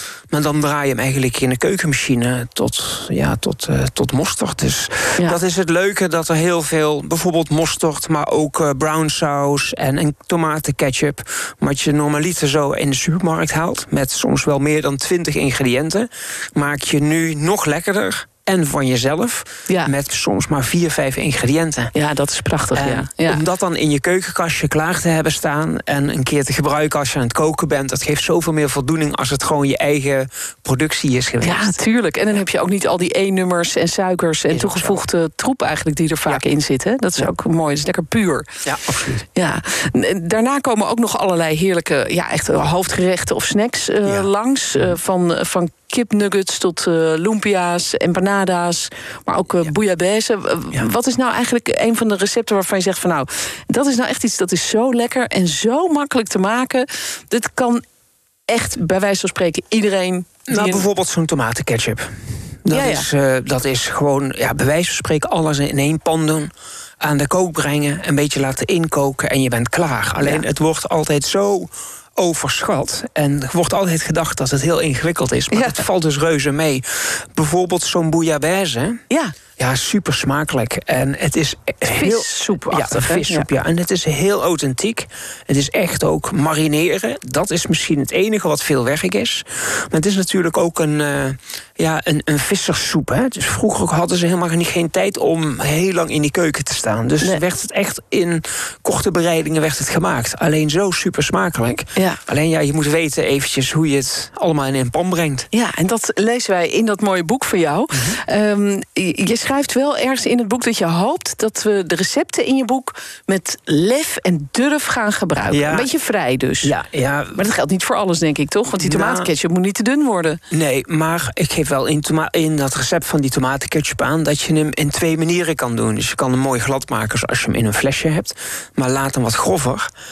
Maar dan draai je hem eigenlijk in de keukenmachine tot, ja, tot, uh, tot mosterd. Dus dat is het leuke, dat er heel veel, bijvoorbeeld mosterd... maar ook uh, brown saus en, en tomatenketchup... wat je normaliter zo in de supermarkt met soms wel meer dan 20 ingrediënten... maak je nu nog lekkerder en van jezelf. Ja. Met soms maar vier, vijf ingrediënten. Ja, dat is prachtig. Ja. Ja. Om dat dan in je keukenkastje klaar te hebben staan en een keer te gebruiken als je aan het koken bent, dat geeft zoveel meer voldoening als het gewoon je eigen productie is geweest. Ja, tuurlijk. En dan heb je ook niet al die E-nummers en suikers en toegevoegde troep eigenlijk die er vaak in zitten. Dat is ook mooi. Dat is lekker puur. Ja, absoluut. Ja, daarna komen ook nog allerlei heerlijke ja, echt hoofdgerechten of snacks eh, langs. Eh, van, van kipnuggets tot eh lumpia's, empanadas, maar ook eh bouillabaisse. Ja. Wat is nou eigenlijk een van de recepten waarvan je zegt van nou, dat is nou echt iets dat is zo lekker en zo makkelijk te maken. Dit kan echt bij wijze van spreken iedereen. Nou, bijvoorbeeld zo'n tomatenketchup. Dat, Ja, ja. Is, eh, dat is gewoon, ja, bij wijze van spreken, alles in één pan doen. Aan de kook brengen, een beetje laten inkoken en je bent klaar. Alleen het wordt altijd zo overschat. En er wordt altijd gedacht dat het heel ingewikkeld is. Maar Ja. het valt dus reuze mee. Bijvoorbeeld zo'n bouillabaisse. Ja, Ja, super smakelijk. En het is heel. Vissoepachtig, Ja, vissoep, ja. En het is heel authentiek. Het is echt ook marineren. Dat is misschien het enige wat veel werk is. Maar het is natuurlijk ook een, eh, ja, een, een visserssoep. Hè. Dus vroeger hadden ze helemaal niet, geen tijd om heel lang in die keuken te staan. Dus Nee. werd het echt in korte bereidingen werd het gemaakt. Alleen zo super smakelijk. Ja. Alleen ja, je moet weten eventjes hoe je het allemaal in een pan brengt. Ja, en dat lezen wij in dat mooie boek van jou. Mhm. Ehm, je schrijft wel ergens in het boek dat je hoopt dat we de recepten in je boek met lef en durf gaan gebruiken. Ja. Een beetje vrij dus. Ja, ja, Maar dat geldt niet voor alles, denk ik, toch? Want die Nou. tomatenketchup moet niet te dun worden. Nee, maar ik geef wel in, in dat recept van die tomatenketchup aan dat je hem in twee manieren kan doen. Dus je kan hem mooi glad maken zoals je hem in een flesje hebt, maar laat hem wat grover.